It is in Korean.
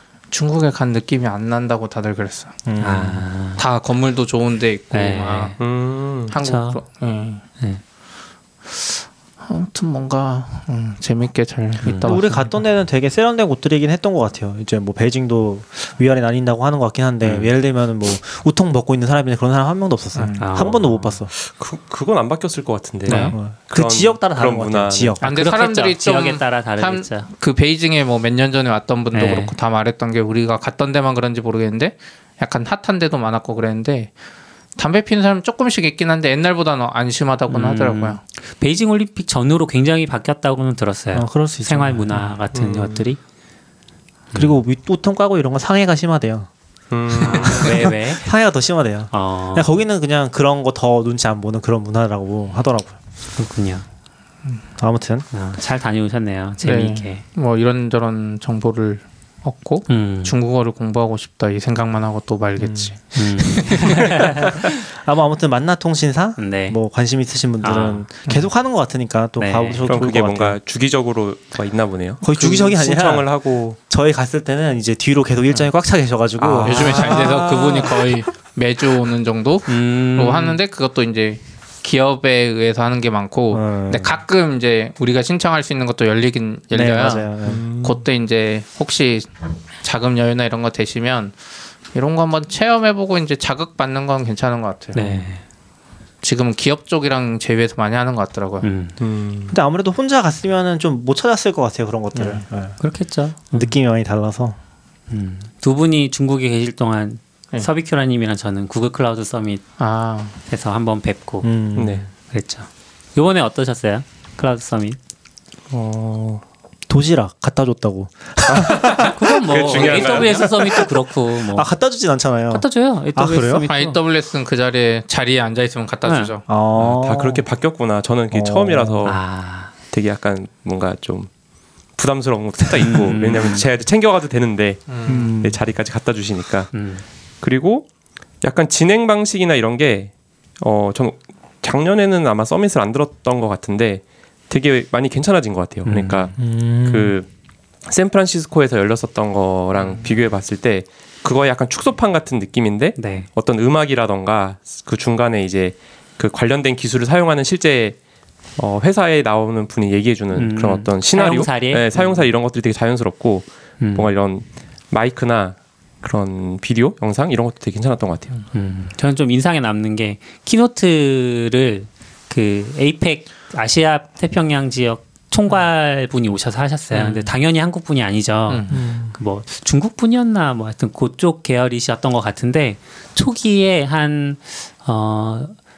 중국에 간 느낌이 안 난다고 다들 그랬어. 아, 다 건물도 좋은데 있고 네. 막 음. 한국으로. 예. 네. 아무튼 뭔가 음, 재밌게 잘 근데 있다. 우리 왔습니다. 갔던 데는 되게 세련된 곳들이긴 했던 것 같아요. 이제 뭐 베이징도 위아래 나뉜다고 하는 것 같긴 한데 음. 예를 들면 뭐 우통 먹고 있는 사람이 그런 사람 한 명도 없었어요. 아. 한 번도 못 봤어. 그 그건 안 바뀌었을 것 같은데. 네. 어. 그 그런- 지역 따라 다른 그런 것 같아요. 문화는. 지역. 아, 근데 그렇겠죠. 사람들이 좀 지역에 따라 참- 다르겠죠. 그 베이징에 뭐 몇 년 전에 왔던 분도 네. 그렇고 다 말했던 게 우리가 갔던 데만 그런지 모르겠는데 약간 핫한 데도 많았고 그랬는데 담배 피는 사람 조금씩 있긴 한데 옛날보다는 안심하다고는 음. 하더라고요. 베이징 올림픽 전후로 굉장히 바뀌었다고는 들었어요. 어, 그럴 수 있어요. 네. 음. 생활 문화 같은 것들이. 그리고 윗- 우통 까고 이런 건 상해가 심하대요. 음. 왜 왜? 상해가 더 심하대요. 어, 그냥 거기는 그냥 그런 거 더 눈치 안 보는 그런 문화라고 하더라고요. 그렇군요. 아무튼 어, 잘 다녀오셨네요. 재미있게. 뭐 이런저런 정보를 얻고 네. 음, 중국어를 공부하고 싶다 이 생각만 하고 또 말겠지. 음. 아마 아무튼 만나 통신사 음, 네. 뭐 관심 있으신 분들은 아. 계속 하는 것 같으니까 또 네. 가보셔도 좋을 그럼 것 그게 같아요. 뭔가 주기적으로 가 있나 보네요. 그 거의 주기적이 아니라 신청을 하고 저희 갔을 때는 이제 뒤로 계속 일정이 꽉 차 계셔가지고 아. 요즘에 잘 돼서 그분이 거의 매주 오는 정도로 음, 하는데 그것도 이제 기업에 의해서 하는 게 많고 음. 근데 네, 가끔 이제 우리가 신청할 수 있는 것도 열리긴 열려요. 네 맞아요. 네. 음. 그때 이제 혹시 자금 여유나 이런 거 되시면 이런 거 한번 체험해보고 이제 자극 받는 건 괜찮은 것 같아요. 네. 지금 기업 쪽이랑 제외해서 많이 하는 것 같더라고요. 음, 근데 아무래도 혼자 갔으면은 좀 못 찾았을 것 같아요 그런 것들을 네. 그렇겠죠. 느낌이 많이 달라서 음. 두 분이 중국에 계실 동안 네. 서비큐라님이랑 저는 구글 클라우드 서밋에서 아 한번 뵙고 음. 네. 그랬죠. 이번에 어떠셨어요? 클라우드 서밋? 어. 도시락 갖다 줬다고 그건 뭐 그게 중요한 거 AWS 서밋도 그렇고 뭐 아 갖다 주진 않잖아요. 갖다 줘요. AWS 아, 그래요? 서밋도. 아, AWS는 그 자리에 자리에 앉아 있으면 갖다 네. 주죠. 아, 다 그렇게 바뀌었구나. 저는 그게 어. 처음이라서 아, 되게 약간 뭔가 좀 부담스러운 것도 살짝 있고 음. 왜냐면 제가 이제 챙겨가도 되는데 음. 네, 내 자리까지 갖다 주시니까 음. 그리고 약간 진행 방식이나 이런 게 어, 전 작년에는 아마 서밋을 안 들었던 것 같은데 되게 많이 괜찮아진 것 같아요. 그러니까 그 샌프란시스코에서 열렸었던 거랑 비교해 봤을 때 그거 약간 축소판 같은 느낌인데 네. 어떤 음악이라던가 그 중간에 이제 그 관련된 기술을 사용하는 실제 어, 회사에 나오는 분이 얘기해주는 음. 그런 어떤 시나리오, 사용사례? 네, 사용사 이런 것들이 되게 자연스럽고 음. 뭔가 이런 마이크나 그런 비디오 영상 이런 것도 되게 괜찮았던 것 같아요. 음, 저는 좀 인상에 남는 게 키노트를 그 에이펙 아시아 태평양 지역 총괄 분이 오셔서 하셨어요. 근데 당연히 한국 분이 아니죠. 음. 그 뭐 중국 분이었나 뭐 하여튼 그쪽 계열이셨던 것 같은데 초기에 한어